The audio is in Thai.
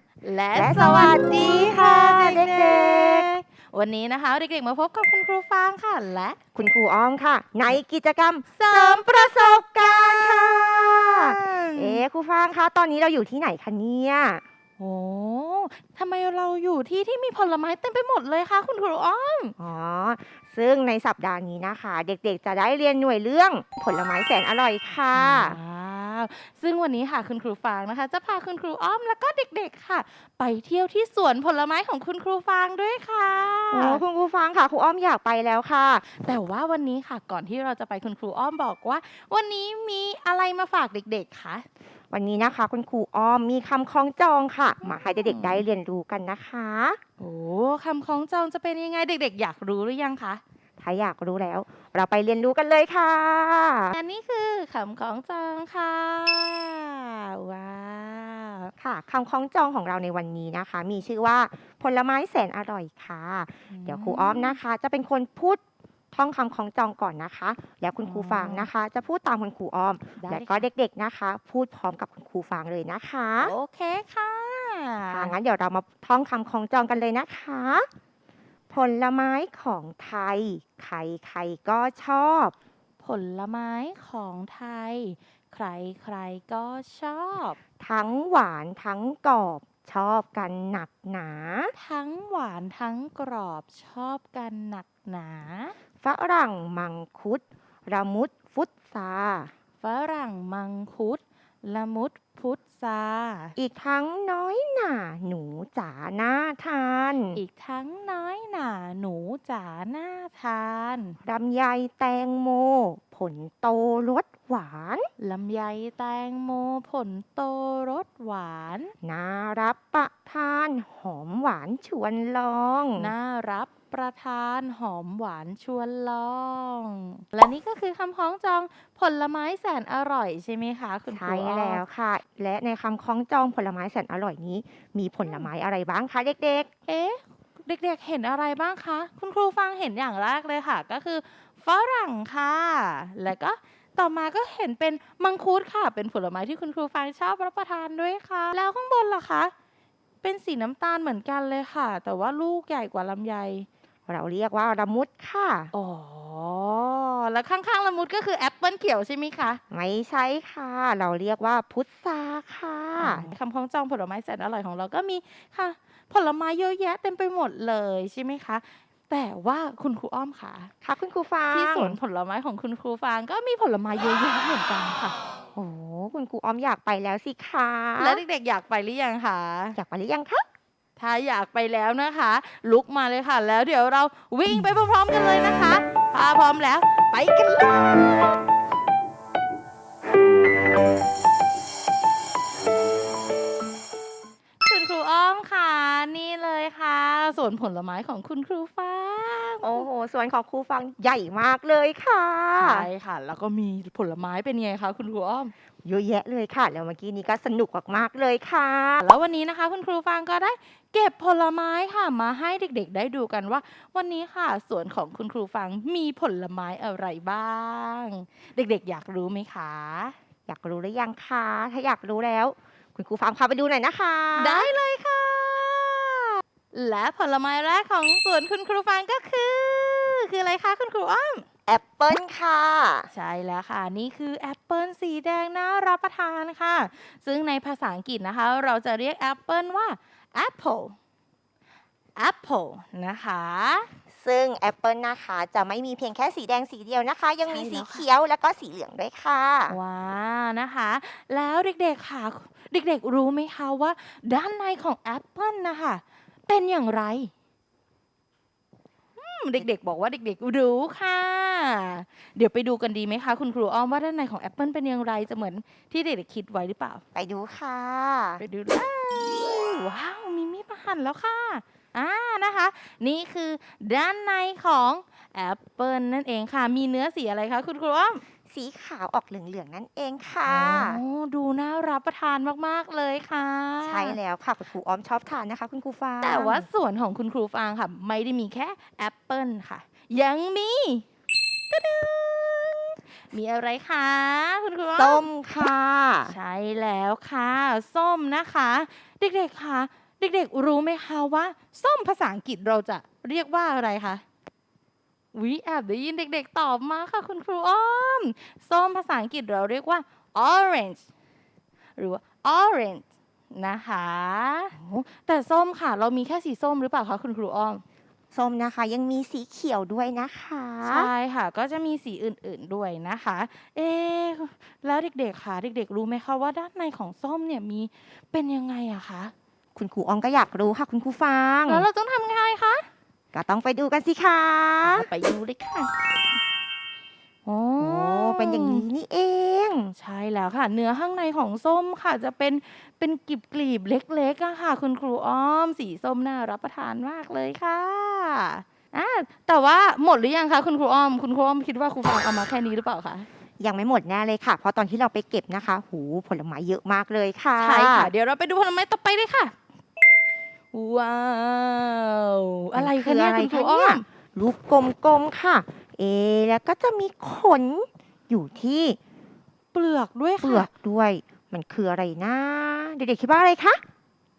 และและสวัสดีค่ะสวัสดีค่ะเด็กๆ วันนี้นะคะเด็กๆมาพบกับคุณครูฟางค่ะ และคุณครูอ้อมค่ะ ในกิจกรรมเสริมประสบการณ์ค่ะค่ะเอ๊ะครูฟางคะตอนนี้เราอยู่ที่ไหนคะเนี่ยโอ้ทำไมเราอยู่ที่ที่มีผลไม้เต็มไปหมดเลยคะคุณครูอ้อม อ๋อ ซึ่งในสัปดาห์นี้นะคะ เด็กๆจะได้เรียนหน่วยเรื่องผลไม้แสนอร่อยค่ะ ว้าวซึ่งวันนี้ค่ะคุณครูฟางนะคะ จะพาคุณครูอ้อมแล้วก็เด็กๆค่ะ ไปเที่ยวที่สวนผลไม้ของคุณครูฟางด้วยค่ะโอ้คุณครูฟางค่ะครูอ้อมอยากไปแล้วค่ะ แต่ว่าวันนี้ค่ะก่อนที่เราจะไปคุณครูอ้อมบอกว่า วันนี้มีอะไรมาฝากเด็กๆคะวันนี้นะคะ คุณครูอ้อมมีคำคล้องจองค่ะ มาให้เด็กๆได้เรียนรู้กันนะคะ โอ้คำคล้องจองจะเป็นยังไงเด็ก ๆ อยากรู้หรือยังคะ ถ้าอยากรู้แล้ว เราไปเรียนรู้กันเลยค่ะ อันนี้คือคำคล้องจองค่ะ ว้าวค่ะคำคล้องจองของเราในวันนี้นะคะ มีชื่อว่าผลไม้แสนอร่อยค่ะ เดี๋ยวครูอ้อมนะคะ จะเป็นคนพูดท่องคำคล้องจองก่อนนะคะ แล้วคุณครูฟางนะคะ จะพูดตามคุณครูอ้อม ได้แล้วก็เด็กๆนะคะ พูดพร้อมกับคุณครูฟางเลยนะคะโอเคค่ะ ค่ะงั้นเดี๋ยวเรามาท่องคำคล้องจองกันเลยนะคะ ผลไม้ของไทย ใครๆก็ชอบ ผลไม้ของไทย ใครๆก็ชอบ ทั้งหวานทั้งกรอบชอบกันหนักหนา ทั้งหวานทั้งกรอบชอบกันหนักหนาฝรั่งมังคุดระมุดฟุตซาฝรั่งมังคุด ละมุดพุทราอีกทั้งน้อยหน่าหนูจ๋าน่าทาน อีกทั้งน้อยหน่าหนูจ๋าหน้าทานลำไยแตงโม ผลโตรสหวานลำไยแตงโมผลโตรสหวานน่ารับประทาน หอมหวานชวนลอง น่ารับ ประทานหอมหวานชวนลอง และนี่ก็คือคำคล้องจองผลไม้แสนอร่อยใช่ไหมคะคุณครูใช่อ้อแล้วค่ะ และในคำคล้องจองผลไม้แสนอร่อยนี้ มีผลไม้อะไรบ้างคะเด็กเอ๊ะ เด็กๆเห็นอะไรบ้างคะ คุณครูฟังเห็นอย่างแรกเลยค่ะ ก็คือฝรั่งค่ะ แล้วก็ต่อมาก็เห็นเป็นมังคุดค่ะ เป็นผลไม้ที่คุณครูฟังชอบรับประทานด้วยค่ะ แล้วข้างบนล่ะคะ เป็นสีน้ำตาลเหมือนกันเลยค่ะ แต่ว่าลูกใหญ่กว่าลำไยๆ เราเรียกว่าระมุดค่ะ อ๋อ แล้วข้างๆละมุดก็คือแอปเปิลเขียวใช่ไหมคะ ไม่ใช่ค่ะ เราเรียกว่าพุทราค่ะคำคล้องจองผลไม้แสนอร่อยของเราก็มีค่ะ ผลไม้เยอะแยะเต็มไปหมดเลยใช่ไหมคะแต่ว่าคุณครูอ้อมค่ะ ค่ะคุณครูฟางที่สวนผลไม้ของคุณครูฟางก็มีผลไม้เยอะแยะเหมือนกันค่ะ โอ้คุณครูอ้อมอยากไปแล้วสิคะแล้วเด็กๆอยากไปหรือยังคะอยากไปหรือยังคะ ถ้าอยากไปแล้วนะคะ ลุกมาเลยค่ะ แล้วเดี๋ยวเราวิ่งไปพร้อมๆกันเลยนะคะถ้าพร้อมแล้ว ไปกันเลยคุณครูอ้อมค่ะ นี่เลยค่ะสวนผลไม้ของคุณครูฟ้า โอ้โหสวนของครูฟางใหญ่มากเลยค่ะ ใช่ค่ะ แล้วก็มีผลไม้เป็นไงคะคุณครูอ้อม เยอะแยะเลยค่ะ แล้วเมื่อกี้นี้ก็สนุกมากๆเลยค่ะ แล้ววันนี้นะคะ คุณครูฟางก็ได้เก็บผลไม้ค่ะมาให้เด็กๆ ได้ดูกันว่า วันนี้ค่ะสวนของคุณครูฟางมีผลไม้อะไรบ้าง เด็กๆ อยากรู้ไหมคะ อยากรู้หรือยังคะถ้าอยากรู้แล้ว คุณครูฟางพาไปดูหน่อยนะคะ ได้เลยค่ะ และผลไม้แรกของสวนคุณครูฟางก็คือ คืออะไรคะคุณครูอ้อม แอปเปิลค่ะ ใช่แล้วค่ะ นี่คือแอปเปิลสีแดงน่ารับประทานค่ะ ซึ่งในภาษาอังกฤษนะคะ เราจะเรียกแอปเปิลว่า apple apple นะคะ ซึ่งแอปเปิลนะคะ จะไม่มีเพียงแค่สีแดงสีเดียวนะคะ ยังมีใช่สีแล้วค่ะเขียวแล้วก็สีเหลืองด้วยค่ะ ว้าวนะคะ แล้วเด็กๆค่ะ เด็กๆรู้ไหมคะว่า ด้านในของแอปเปิลนะคะ เป็นอย่างไรอืมเด็กๆ บอกว่าเด็กๆ รู้ค่ะ เดี๋ยวไปดูกันดีไหมคะ คุณครูอ้อมว่าด้านในของแอปเปิลเป็นอย่างไรจะเหมือนที่เด็กๆ คิดไว้หรือเปล่า ไปดูค่ะ ไปดูเลยว้าว มีมีดมาหั่นแล้วค่ะอ่านะคะ นี่คือด้านในของแอปเปิลนั่นเองค่ะ มีเนื้อสีอะไรคะ คุณครูอ้อม สีขาวออกเหลืองๆนั่นเองค่ะโอ้ดูน่ารับประทานมากๆเลยค่ะ ใช่แล้วค่ะคุณครูอ้อมชอบทานนะคะ คุณครูฟางแต่ว่าส่วนของคุณครูฟางค่ะ ไม่ได้มีแค่แอปเปิลค่ะ ยังมีตะดึงมีอะไรคะคุณครูอ้อส้มค่ะ ใช่แล้วค่ะ ส้มนะคะ เด็กๆคะเด็กๆรู้ไหมคะว่า ส้มภาษาอังกฤษเราจะเรียกว่าอะไรคะ วิแอบได้ยินเด็กๆ ตอบมาค่ะคุณครูอ้อม ส้มภาษาอังกฤษเราเรียกว่า orange หรือว่า orange นะคะโอ้แต่ส้มค่ะ เรามีแค่สีส้มหรือเปล่าคะคุณครูอ้อม ส้มนะคะ ยังมีสีเขียวด้วยนะคะ ใช่ค่ะ ก็จะมีสีอื่นๆด้วยนะคะ เอ๊ะแล้วเด็กๆค่ะ เด็กๆ รู้ไหมคะว่าด้านในของส้มเนี่ยมีเป็นยังไงอะคะ คุณครูออมก็อยากรู้ค่ะ คุณครูฟาง แล้วเราต้องทำยังไงคะ ก็ต้องไปดูกันสิคะไปดูเลยค่ะ โอ้โอ้เป็นอย่างนี้นี่เอง ใช่แล้วค่ะ เนื้อข้างในของส้มค่ะ จะเป็นเป็นกลีบกลีบๆเล็กๆอะค่ะ คุณครูอ้อม สีส้มน่ารับประทานมากเลยค่ะอ่าแต่ว่าหมดหรือยังคะคุณครูอ้อม คุณครูอ้อมคิดว่าครูฟางเอามาแค่นี้หรือเปล่าคะยังไม่หมดแน่เลยค่ะ เพราะตอนที่เราไปเก็บนะคะ หูผลไม้เยอะมากเลยค่ะ ใช่ค่ะ เดี๋ยวเราไปดูผลไม้ต่อไปเลยค่ะ ว้าว อะไรคะเนี่ยคุณครูอ้อม ลูกกลมๆค่ะ เอะแล้วก็จะมีขนอยู่ที่เปลือกด้วยเปลือค่ะ กด้วย มันคืออะไรนะ เด็กๆคิดว่าอะไรคะ